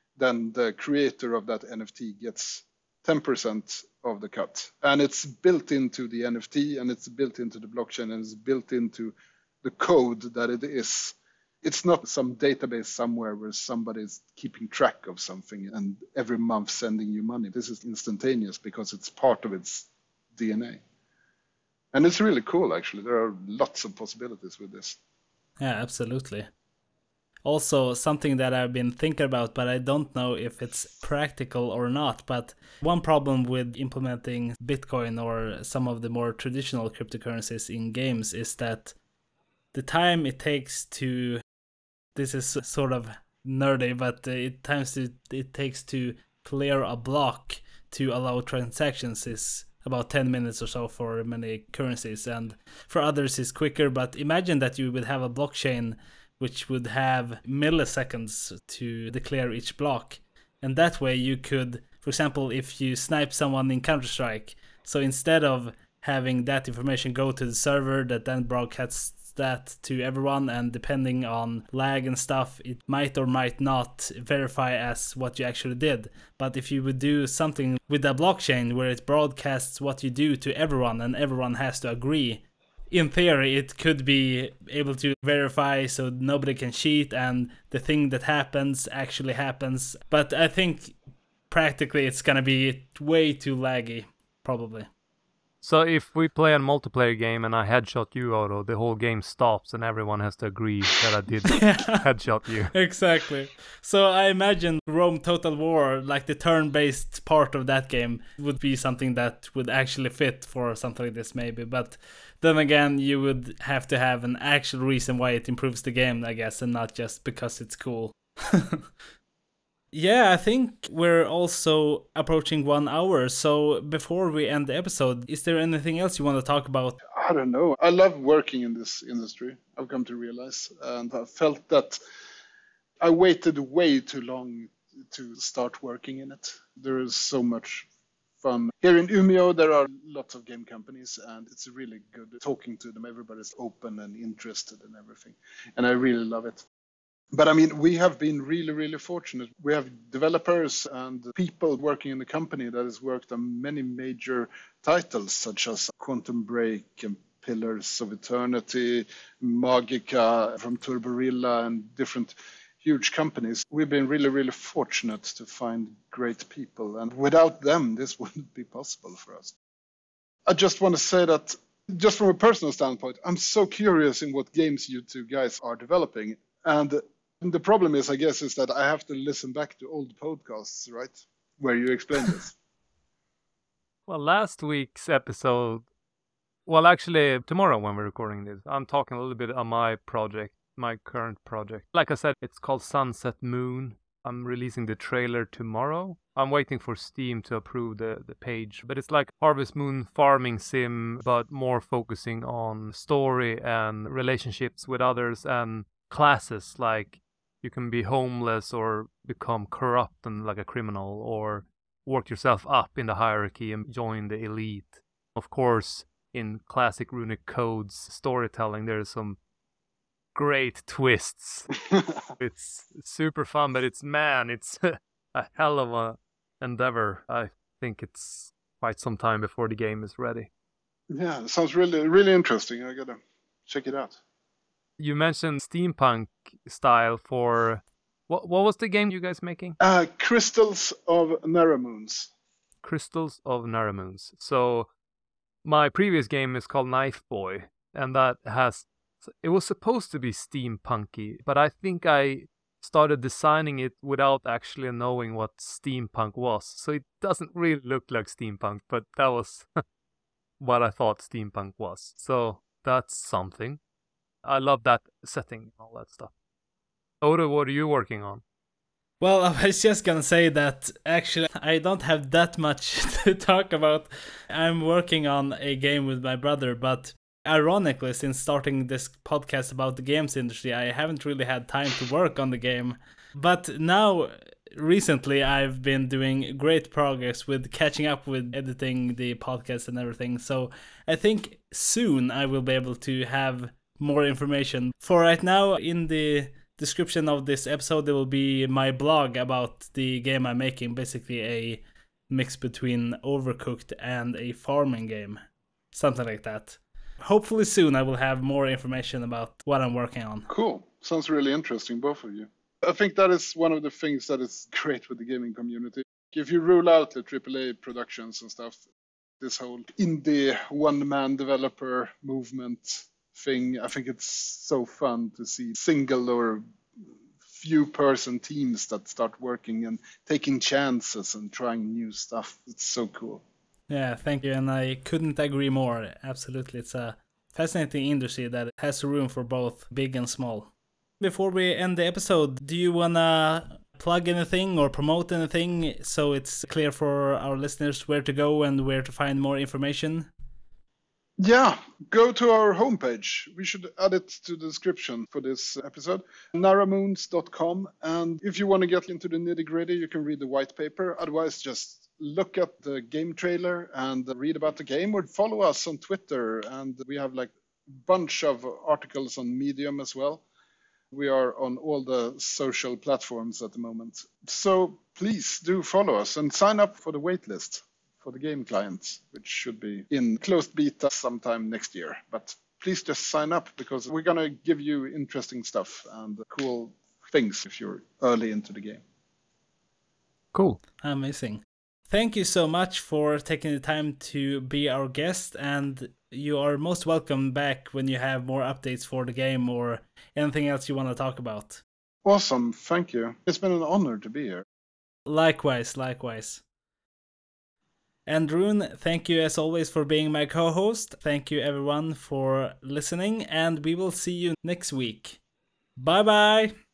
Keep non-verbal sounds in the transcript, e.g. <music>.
then the creator of that NFT gets 10% of the cut. And it's built into the NFT and it's built into the blockchain and it's built into the code that it is. It's not some database somewhere where somebody's keeping track of something and every month sending you money. This is instantaneous because it's part of its DNA. And it's really cool, actually. There are lots of possibilities with this. Yeah, absolutely also something that I've been thinking about, but I don't know if it's practical or not. But one problem with implementing Bitcoin or some of the more traditional cryptocurrencies in games is that the time it takes to this is sort of nerdy, but it times to, it takes to clear a block to allow transactions is about 10 minutes or so for many currencies and for others is quicker but imagine that you would have a blockchain which would have milliseconds to declare each block. And that way you could, for example, if you snipe someone in Counter Strike, so instead of having that information go to the server that then broadcasts that to everyone and depending on lag and stuff it might or might not verify as what you actually did but if you would do something with a blockchain where it broadcasts what you do to everyone and everyone has to agree in theory it could be able to verify so nobody can cheat and the thing that happens actually happens. But i think practically it's going to be way too laggy probably so if we play a multiplayer game and I headshot you, Otto, the whole game stops and everyone has to agree that I did <laughs> headshot you. Exactly. So I imagine Rome Total War, like the turn-based part of that game, would be something that would actually fit for something like this, maybe. But then again, you would have to have an actual reason why it improves the game, I guess, and not just because it's cool. <laughs> yeah, I think we're also approaching one hour. So before we end the episode, is there anything else you want to talk about? I don't know. I love working in this industry. I've come to realize, and I felt that I waited way too long to start working in it. There is so much fun. Here in Umeå, there are lots of game companies, and it's really good talking to them. Everybody's open and interested in everything, and I really love it. But I mean, we have been really, really fortunate. We have developers and people working in the company that has worked on many major titles, such as Quantum Break and Pillars of Eternity, Magicka from Turborilla, and different huge companies. We've been really, really fortunate to find great people, and without them, this <laughs> wouldn't be possible for us. I just want to say that, just from a personal standpoint, I'm so curious in what games you two guys are developing. And the problem is, I guess, is that I have to listen back to old podcasts, right? Where you explain this. <laughs> well, last week's episode, well, actually, tomorrow when we're recording this, I'm talking a little bit on my project my current project. Like I said, it's called Sunset Moon. I'm releasing the trailer tomorrow. I'm waiting for Steam to approve the, the page, but it's like Harvest Moon farming sim, but more focusing on story and relationships with others and classes. Like you can be homeless or become corrupt and like a criminal, or work yourself up in the hierarchy and join the elite. Of course, in classic runic codes storytelling, there's some great twists. <laughs> it's super fun, but it's man, it's <laughs> a hell of a endeavor. I think it's quite some time before the game is ready. Yeah, sounds really really interesting. I gotta check it out. You mentioned steampunk style for what? What was the game you guys making? Uh, Crystals of Naramunz. Crystals of Naramunz. So my previous game is called KnifeBoy, and that has it was supposed to be steampunky, but I think I started designing it without actually knowing what steampunk was. So it doesn't really look like steampunk, but that was <laughs> what I thought steampunk was. So that's something. I love that setting and all that stuff. Otto, what are you working on? Well, <laughs> I was just gonna say that actually I don't have that much <laughs> to talk about. I'm working on a game with my brother, but ironically, since starting this podcast about the games industry, I haven't really had time to work on the game. But now, recently, I've been doing great progress with catching up with editing the podcast and everything. So I think soon I will be able to have more information. For right now, in the description of this episode, there will be my blog about the game I'm making, basically a mix between Overcooked and a farming game. Something like that. Hopefully soon I will have more information about what I'm working on. Cool. Sounds really interesting, both of you. I think that is one of the things that is <laughs> great with the gaming community. If you rule out the AAA productions and stuff, this whole indie one man developer movement thing, I think it's so fun to see single or few person teams that start working and taking chances and trying new stuff. It's so cool. Yeah, thank you. And I couldn't agree more. Absolutely. It's a fascinating industry that has room for both big and small. Before we end the episode, do you want to plug anything or promote anything so it's clear for our listeners where to go and where to find more information? Yeah, go to our homepage. We should add it to the description for this episode, naramunz.com. And if you want to get into the nitty gritty, you can read the white paper. Otherwise, just look at the game trailer and read about the game or follow us on Twitter. And we have like a bunch of articles on Medium as well. We are on all the social platforms at the moment. So please do follow us and sign up for the waitlist for the game clients, which should be in closed beta sometime next year. But please just sign up because we're going to give you interesting stuff and cool things if you're early into the game. Cool. Amazing. Thank you so much for taking the time to be our guest, and you are most welcome back when you have more updates for the game or anything else you want to talk about. Awesome, thank you. It's been an honor to be here. Likewise, likewise. And Rune, thank you as always for being my co host. Thank you everyone for listening, and we will see you next week. Bye-bye.